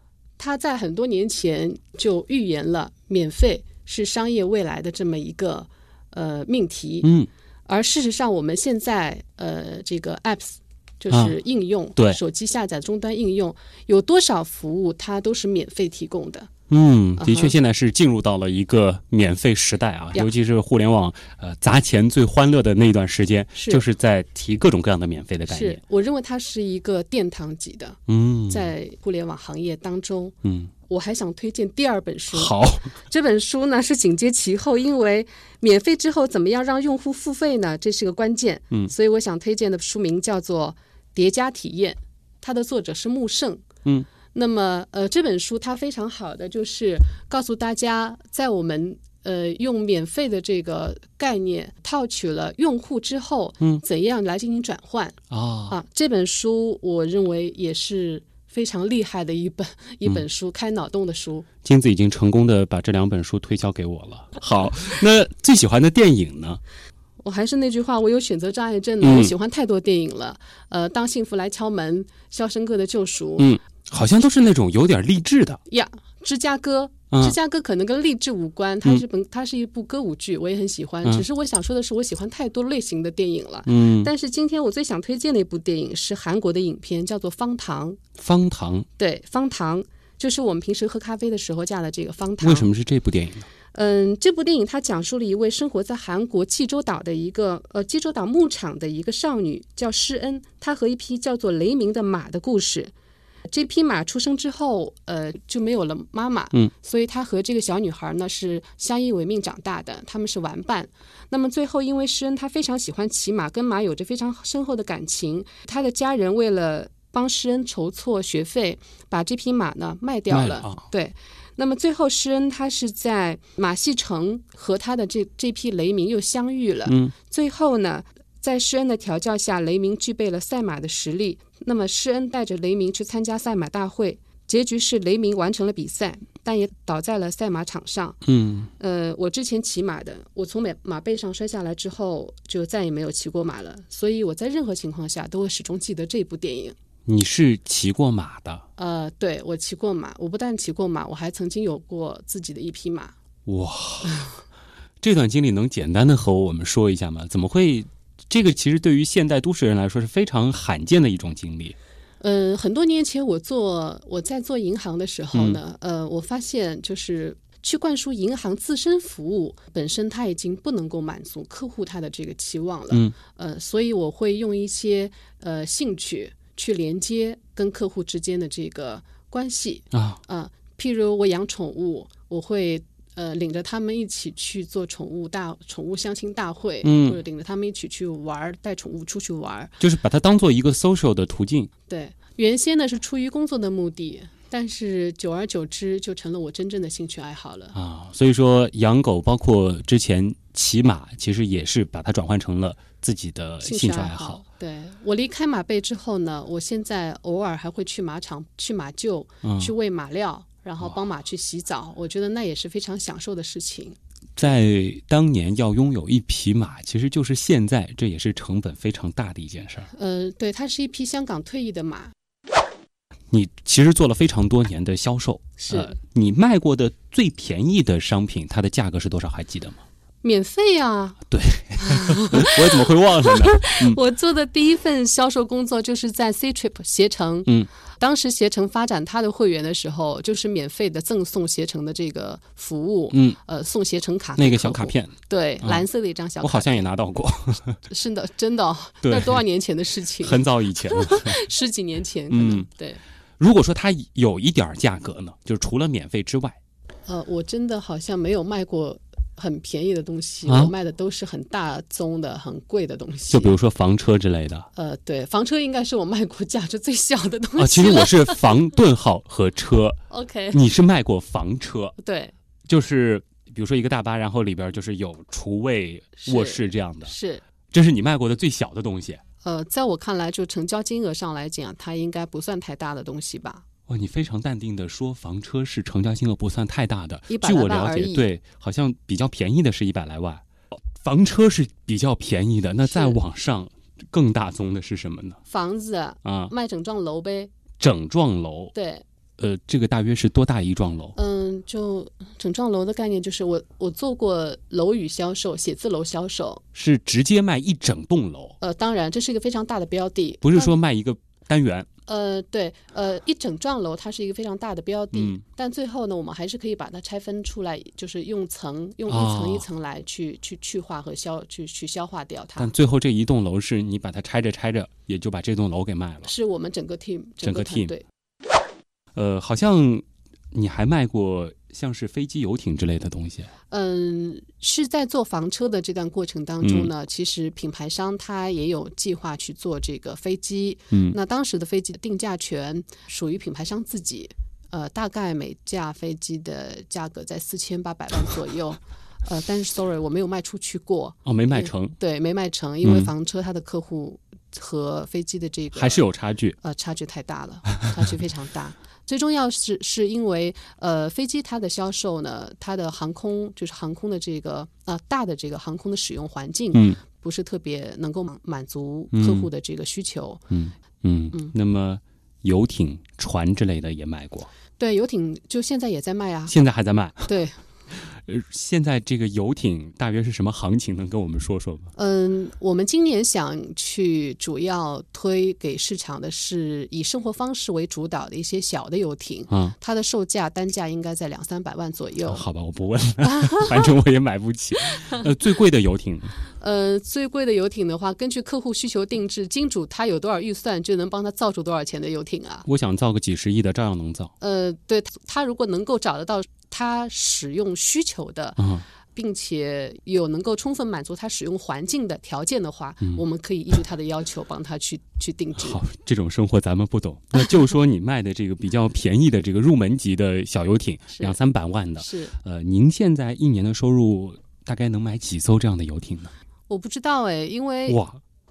他在很多年前就预言了免费是商业未来的这么一个呃命题。嗯，而事实上，我们现在呃，这个 apps 就啊是应用，对手机下载终端应用，有多少服务它都是免费提供的？嗯，的嗯确，哼现在是进入到了一个免费时代啊，呀尤其是互联网呃砸钱最欢乐的那一段时间，是就是在提各种各样的免费的概是念。我认为它是一个殿堂级的，嗯，在互联网行业当中。嗯我还想推荐第二本书，好，这本书呢是紧接其后，因为免费之后怎么样让用户付费呢？这是个关键。嗯所以我想推荐的书名叫做《叠加体验》，它的作者是穆胜。嗯，那么呃，这本书它非常好的就是告诉大家，在我们呃用免费的这个概念套取了用户之后，嗯怎样来进行转换。啊，啊，这本书我认为也是非常厉害的一本一嗯本书，开脑洞的书。金子已经成功的把这两本书推销给我了。好， 那最喜欢的电影呢？我还是那句话，我有选择障碍症呢，嗯我喜欢太多电影了。呃，当幸福来敲门，《肖申克的救赎》嗯好像都是那种有点励志的。呀，芝加哥。嗯芝加哥可能跟励志无关，它是本它是一部歌舞剧，我也很喜欢。嗯只是我想说的是，我喜欢太多类型的电影了。嗯，但是今天我最想推荐的一部电影是韩国的影片，叫做《方糖》。方糖对，《方糖》就是我们平时喝咖啡的时候加的这个方糖。为什么是这部电影呢？嗯，这部电影它讲述了一位生活在韩国济州岛的一个呃济州岛牧场的一个少女叫施恩，她和一匹叫做雷鸣的马的故事。这匹马出生之后，呃，就没有了妈妈，嗯，所以她和这个小女孩呢是相依为命长大的，他们是玩伴。那么最后，因为施恩她非常喜欢骑马，跟马有着非常深厚的感情，她的家人为了帮施恩筹措学费，把这匹马呢卖掉卖了，了啊对。那么最后，施恩他是在马戏城和他的这这匹雷鸣又相遇了。嗯，最后呢，在施恩的调教下，雷鸣具备了赛马的实力。那么施恩带着雷鸣去参加赛马大会，结局是雷鸣完成了比赛，但也倒在了赛马场上。嗯，呃，我之前骑马的，我从马马背上摔下来之后，就再也没有骑过马了。所以我在任何情况下都会始终记得这部电影。你是骑过马 的呃，对我骑过马，我不但骑过马，我还曾经有过自己的一匹马。哇？这段经历能简单的和我们说一下吗？怎么会？这个其实对于现代都市人来说是非常罕见的一种经历。嗯，很多年前我做我在做银行的时嗯候呢，呃，我发现就是去灌输银行自身服务本身，它已经不能够满足客户他的这个期望了。嗯，呃，所以我会用一些呃兴趣去连接跟客户之间的这个关系啊，啊、譬如我养宠物，我会。呃，领着他们一起去做宠物大宠物相亲大会，嗯或者领着他们一起去玩儿，带宠物出去玩儿，就是把它当做一个 social 的途径。对，原先呢是出于工作的目的，但是久啊而久之就成了我真正的兴趣爱好了。啊，所以说养狗，包括之前骑马其实也是把它转换成了自己的兴兴趣趣爱好好。。对我离开马背之后呢，我现在偶尔还会去马场、去马厩、嗯去喂马料，然后哇帮马去洗澡。我觉得那也是非常享受的事情。在当年要拥有一匹马，其实就是现在，这也是成本非常大的一件事儿。呃，对，它是一匹香港退役的马，你其实做了非常多年的销售，是呃你卖过的最便宜的商品，它的价格是多少？还记得 吗？免费啊！我怎么会忘 了呢？我做的第一份销售工作就是在 C Trip 携程，嗯，当时携程发展它的会员的时候，就是免费的赠送携程的这个服务，嗯，呃，送携程卡给那个客小卡户，片，对，嗯蓝色的一张小卡，我好像也拿到 过，是的，真的哦， 对那多少年前的事情，很早以前了。十几年前，可能、嗯对。如果说它有一点儿价格呢，就是除了免费之外，呃，我真的好像没有卖过很便宜的东西，啊我卖的都是很大宗的、很贵的东西。就比如说房车之类的呃，对，房车应该是我卖过价值最小的东西了。啊。其实我是 嗯房顿号和车， OK，你是卖过房车，对，就是比如说一个大巴，然后里边就是有厨卫、是卧室这样的，是。这是你卖过的最小的东西。呃，在我看来，就成交金额上来讲，它应该不算太大的东西吧。哇，哦你非常淡定的说，房车是成交金额不算太大的。 100据我来万了而解，已对，好像比较便宜的是一百来万，哦房车是比较便宜的。那再是往上更大宗的是什么呢？房子啊，卖整幢楼呗，整幢楼，对，呃，这个大约是多大一幢楼？嗯，就整幢楼的概念就是我我做过楼宇销售、写字楼销售，是直接卖一整栋楼，呃，当然这是一个非常大的标的，不是那说卖一个单元。呃，对，呃，一整幢楼它是一个非常大的标的，嗯但最后呢，我们还是可以把它拆分出来，就是用层，用一层一哦层来去、去去化和消去去消化掉它但，最后这一栋楼是你把它拆着拆着，也就把这栋楼给卖了。是我们整个 team 整个个 team 团队。呃，好像你还卖过像是飞机、游艇之类的东西。嗯，是在做房车的这段过程当中嗯呢，其实品牌商他也有计划去做这个飞机。嗯那当时的飞机定价权属于品牌商自己，呃，大概每架飞机的价格在四千八百万左右。呃，但是 sorry，我没有卖出去过，哦，没卖成，对，没卖成，因为嗯房车它的客户和飞机的这个还是有差距。呃差距太大了，差距非常大。最重要是是因为呃飞机它的销售呢，它的航空就是航空的这个啊、大的这个航空的使用环境。嗯不是特别能够满满足客户的这个需求，嗯嗯。那么游艇、船之类的也卖过，对游艇就现在也在卖啊，现在还在卖。对，呃，现在这个游艇大约是什么行情？能跟我们说说吗？嗯，我们今年想去主要推给市场的是以生活方式为主导的一些小的游艇，啊、它的售价单价应该在两三百万左右。好吧，我不问了， 反正我也买 不起。呃，最贵的游艇呃，最贵的游艇的话，根据客户需求定制，金主他有多少预算，就能帮他造出多少钱的游艇啊。我想造个几十亿的，照样能造。呃，对他他如果能够找得到他使用需求的，嗯并且有能够充分满足他使用环境的条件的话，我们可以依据他的要求帮他去去定制。嗯好，这种生活咱们不懂。那就说你卖的这个比较便宜的这个入门级的小游艇，是两三百万的，是，呃，您现在一年的收入大概能买几艘这样的游艇呢？我不知道哎，因为哇，